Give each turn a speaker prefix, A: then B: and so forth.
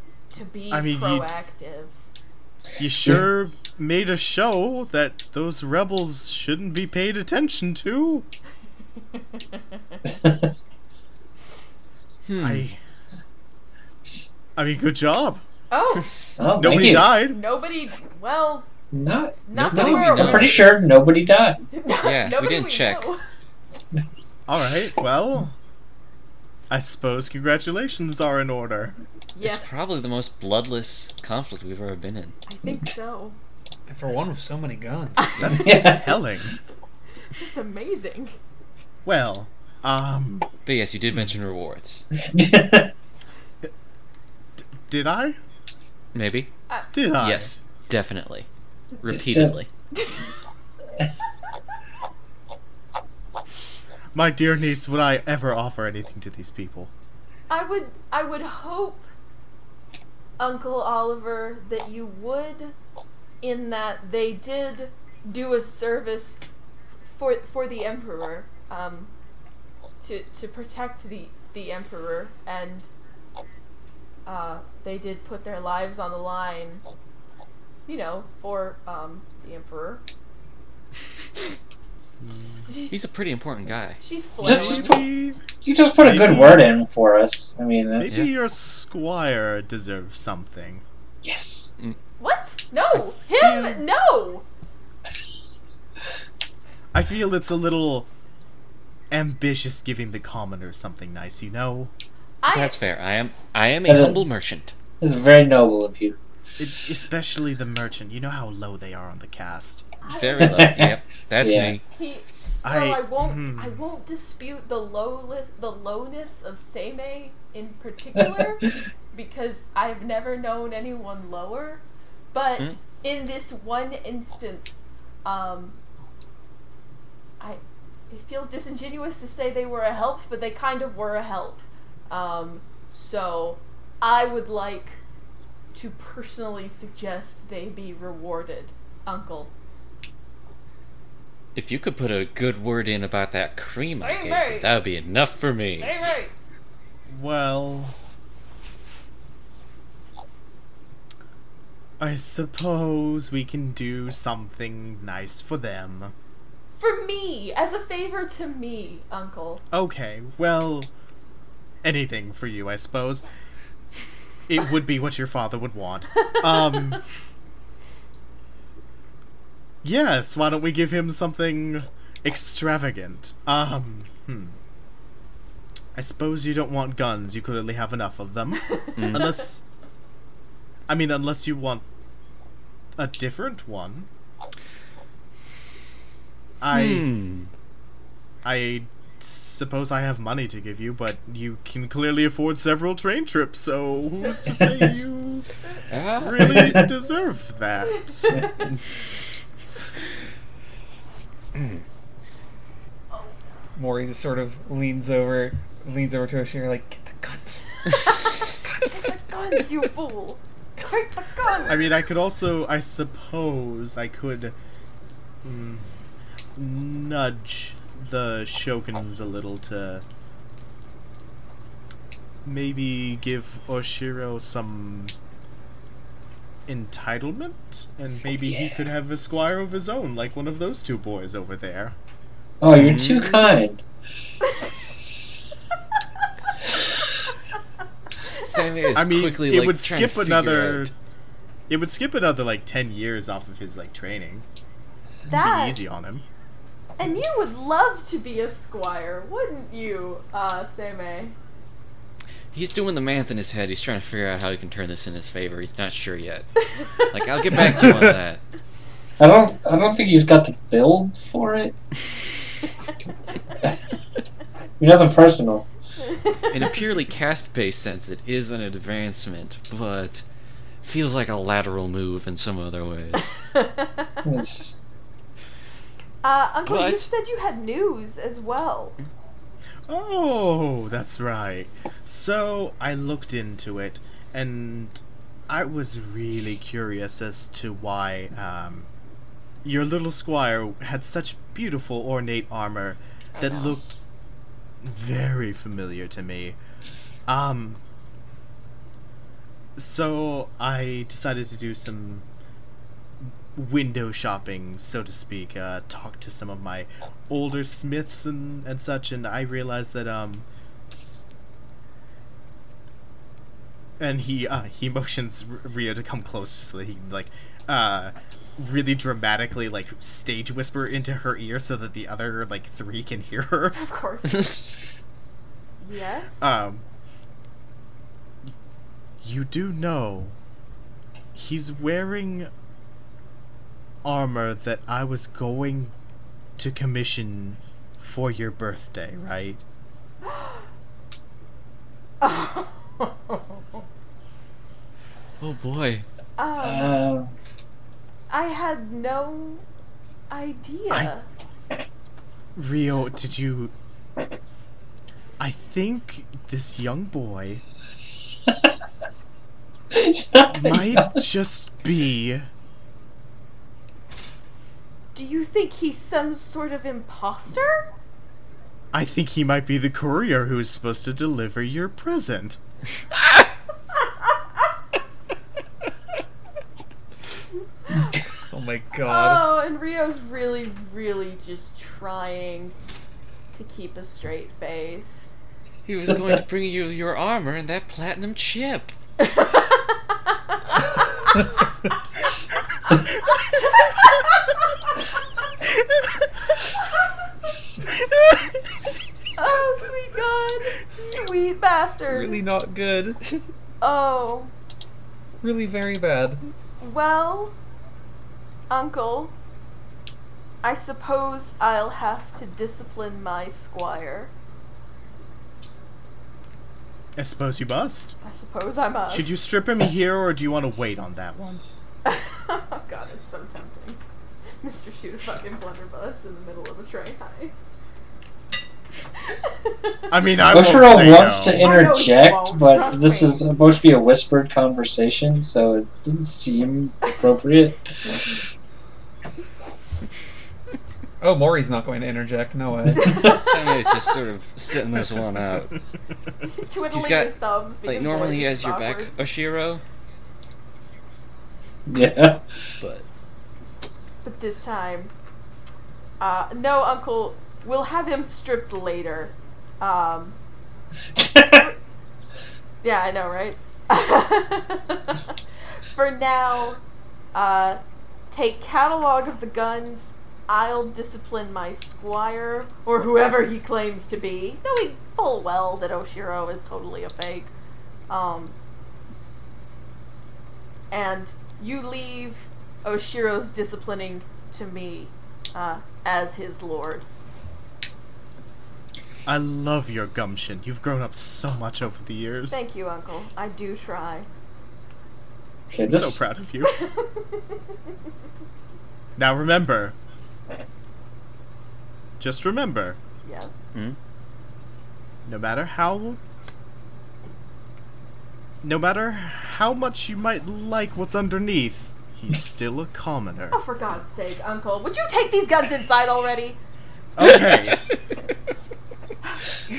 A: to be
B: I mean, you-
A: proactive.
B: You sure made a show that those rebels shouldn't be paid attention to.
C: Oh,
D: Hmm.
B: I I mean, good job.
A: Oh,
C: Oh, thank
B: Nobody
C: you.
B: died.
A: nobody. Well,
C: Not,
A: not that
D: Nobody
A: we're
D: we
C: I'm
D: know.
A: aware.
C: pretty sure nobody died.
D: Yeah, we
A: nobody
D: didn't check.
A: know.
B: All right. Well, I suppose congratulations are in order.
A: Yes,
D: It's probably the most bloodless conflict we've ever been in.
A: I think so.
E: And for one with so many guns.
B: That's
C: Yeah.
B: telling.
A: It's amazing.
B: Well, um,
D: But yes, you did mention rewards.
B: did I?
D: Maybe.
B: Did I?
D: Yes, definitely. Repeatedly.
B: My dear niece, would I ever offer anything to these people?
A: I would I would hope Uncle Oliver that you would in that they did do a service for for the emperor um to to protect the the emperor and uh they did put their lives on the line you know for um the emperor
D: He's
A: she's,
D: a pretty important guy.
A: she's
C: Just-
A: flailing.
B: Maybe,
C: you just put a good
B: Maybe-
C: word in for us. I mean, that's
B: maybe your squire deserves something.
C: yes.
A: what no him no
B: I feel it's a little ambitious giving the commoners something nice, you know?
A: i
D: That's fair. I am I am a
B: Uh,
C: And then-
D: humble merchant.
C: It's very noble of you.
B: It, especially the merchant. You know how low they are on the cast.
A: I-
D: Very low. Yep. That's
C: Yeah.
D: me.
A: He,
B: I-
A: no, I won't.
B: hmm.
A: I won't dispute the lowness, the lowness of Seimei in particular, because I've never known anyone lower. But
D: Hmm.
A: in this one instance, um, I it feels disingenuous to say they were a help, but they kind of were a help. Um, so I would like to personally suggest they be rewarded, Uncle.
D: If you could put a good word in about that cream I
A: Say
D: gave,
A: mate.
D: you, that would be enough for me.
A: Seimei.
B: Well. I suppose we can do something nice for them.
A: For me, as a favor to me, Uncle.
B: Okay, well. Anything for you, I suppose. It would be what your father would want. Um. Yes, why don't we give him something extravagant? Um. Hmm. I suppose you don't want guns. You clearly have enough of them. unless. I mean, unless you want a different one. I.
D: Hmm.
B: I suppose I have money to give you, but you can clearly afford several train trips, so who's to say you
D: Ah.
B: really deserve that?
E: Maury just sort of leans over, leans over to her and like, get the guns.
A: The guns, you fool! Take the guns!
B: I mean, I could also, I suppose, I could mm, nudge the shoguns a little to maybe give Oshiro some entitlement, and maybe he could have a squire of his own, like one of those two boys over there.
C: Oh, you're too
B: Mm-hmm.
C: kind.
D: Sammy is
B: I mean,
D: quickly
B: it
D: like
B: would
D: trying to
B: skip
D: figure
B: another.
D: out-
B: It would skip another like ten years off of his like training. Be
A: That,
B: easy on him.
A: and you would love to be a squire, wouldn't you, uh, Seimei?
D: He's doing the math in his head. He's trying to figure out how he can turn this in his favor. He's not sure yet. Like, I'll get back to you on that.
C: I don't. I don't think he's got the build for it. Nothing personal.
D: In a purely cast based sense, it is an advancement, but feels like a lateral move in some other ways.
C: It's,
A: uh, Uncle, you
D: But-
A: said you had news as well.
B: Oh, that's right. So I looked into it, and I was really curious as to why um, your little squire had such beautiful ornate armor that looked very familiar to me. Um, so I decided to do some window shopping, so to speak. Uh, talk to some of my older smiths and, and such, and I realized that um. And he uh, he motions R- Rio to come close so that he can like, uh, really dramatically like stage whisper into her ear so that the other like three can hear her.
A: Of course. Yes?
B: Um, You do know he's wearing armor that I was going to commission for your birthday, right?
A: Um,
D: Oh boy.
A: Um,
C: Um,
A: I had no idea.
B: I- Rio, did you. I think this young boy
C: uh,
B: might just be.
A: Do you think he's some sort of imposter?
B: I think he might be the courier who is supposed to deliver your present.
E: Oh my god.
A: Oh, and Rio's really, really just trying to keep a straight face.
D: He was going to bring you your armor and that platinum chip.
A: Oh, sweet God. Sweet bastard.
E: Really not good.
A: Oh,
E: Really very bad.
A: well, Uncle, I suppose I'll have to discipline my squire.
B: I suppose you must.
A: I suppose I must.
B: Should you strip him here or do you want to wait on that one?
A: oh god, it's so tempting. Mr. Shoot a fucking blunderbuss in the middle of a train heist.
B: I mean, I won't
C: Bushiro
B: say
C: wants
B: no.
C: to
A: I know you
C: interject,
A: won't,
C: but
A: trust
C: this
A: me.
C: is supposed to be a whispered conversation, so it didn't seem appropriate.
E: Oh, Maury's not going to interject. No way.
D: Sammy's just sort of sitting this one out.
A: Twiddling
D: He's got-
A: his thumbs.
D: Like
A: because
D: normally
A: boy,
D: he
A: this
D: has
A: is
D: your back,
A: awkward.
D: Oshiro,
C: Yeah.
D: but
A: But this time, uh, no, Uncle. We'll have him stripped later. Um, yeah, I know, right? For now, uh, take catalog of the guns. I'll discipline my squire or whoever he claims to be, knowing full well that Oshiro is totally a fake. Um, and you leave Oshiro's disciplining to me uh, as his lord.
B: I love your gumption. You've grown up so much over the years.
A: Thank you, Uncle. I do try.
C: Okay,
B: I'm
C: this,
B: so proud of you. Now remember. Just remember,
A: yes.
D: Hmm?
B: no matter how no matter how much you might like what's underneath, he's still a commoner.
A: Oh, for God's sake, Uncle, would you take these guns inside already?
B: Okay.